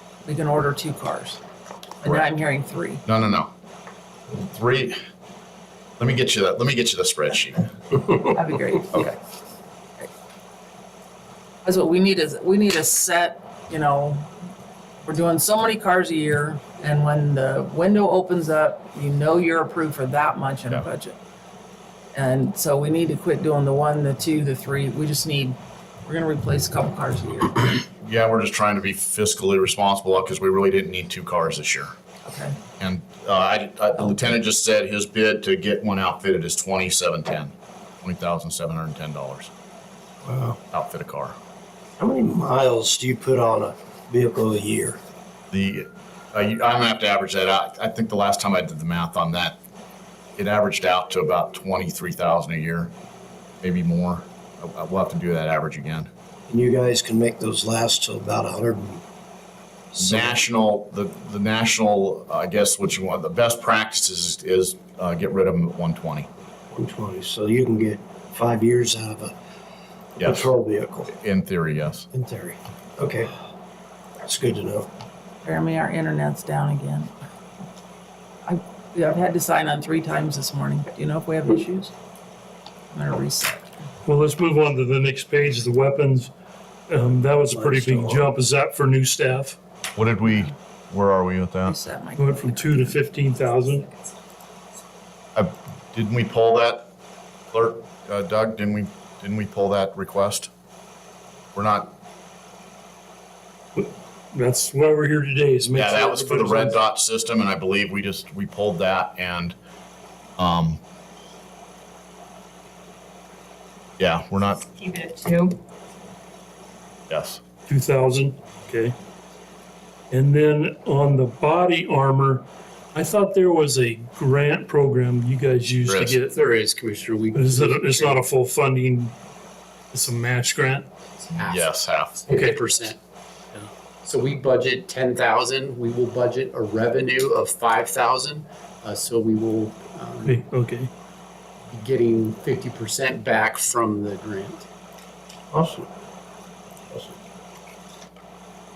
we can order two cars. And now Correct. I'm hearing three. No, no, no. Three, let me get you that, let me get you the spreadsheet. That'd be great. Okay. That's what we need is, we need a set, you know, we're doing so many cars a year. And when the window opens up, you know you're approved for that much in Yeah. a budget. And so we need to quit doing the one, the two, the three. We just need, we're gonna replace a couple cars a year. Yeah, we're just trying to be fiscally responsible because we really didn't need two cars this year. Okay. And uh, I, I- the lieutenant just said his bid to get one outfitted is twenty-seven ten, twenty thousand seven hundred and ten dollars. Wow. Outfit a car. Uh, How many miles do you put on a vehicle a year? The, uh, you- I'm gonna have to average that out. I think the last time I did the math on that, it averaged out to about twenty-three thousand a year, maybe more. I, I will have to do that average again. And you guys can make those last to about a hundred and National, the, the national, I guess what you want, the best practices is, uh, get rid of them at one twenty. one twenty. So you can get five years out of a Yes, patrol vehicle in theory, yes. in theory. Okay. That's good to know. Jeremy, our internet's down again. I, yeah, I've had to sign on three times this morning. Do you know if we have issues? I'm gonna reset. Well, let's move on to the next page, the weapons. Um, that was a pretty big jump. Is that for new staff? What did we, where are we with that? Reset my. Went from two to fifteen thousand. I- Didn't we pull that, clerk, uh, Doug, didn't we, didn't we pull that request? We're not, That's why we're here today is make yeah, sure. that was for the red everybody's on- dot system, and I believe we just, we pulled that and, um, yeah, we're not, Keep it at two. yes. Two thousand, okay. And then on the body armor, I thought there was a grant program you guys used There to is. get. There is, Commissioner. We. Is it, it's not a full funding, it's a match grant? Yes, half. Okay, percent. So we budget ten thousand. We will budget a revenue of five thousand. Uh, so we will um, be Okay, okay. getting fifty percent back from the grant. Awesome.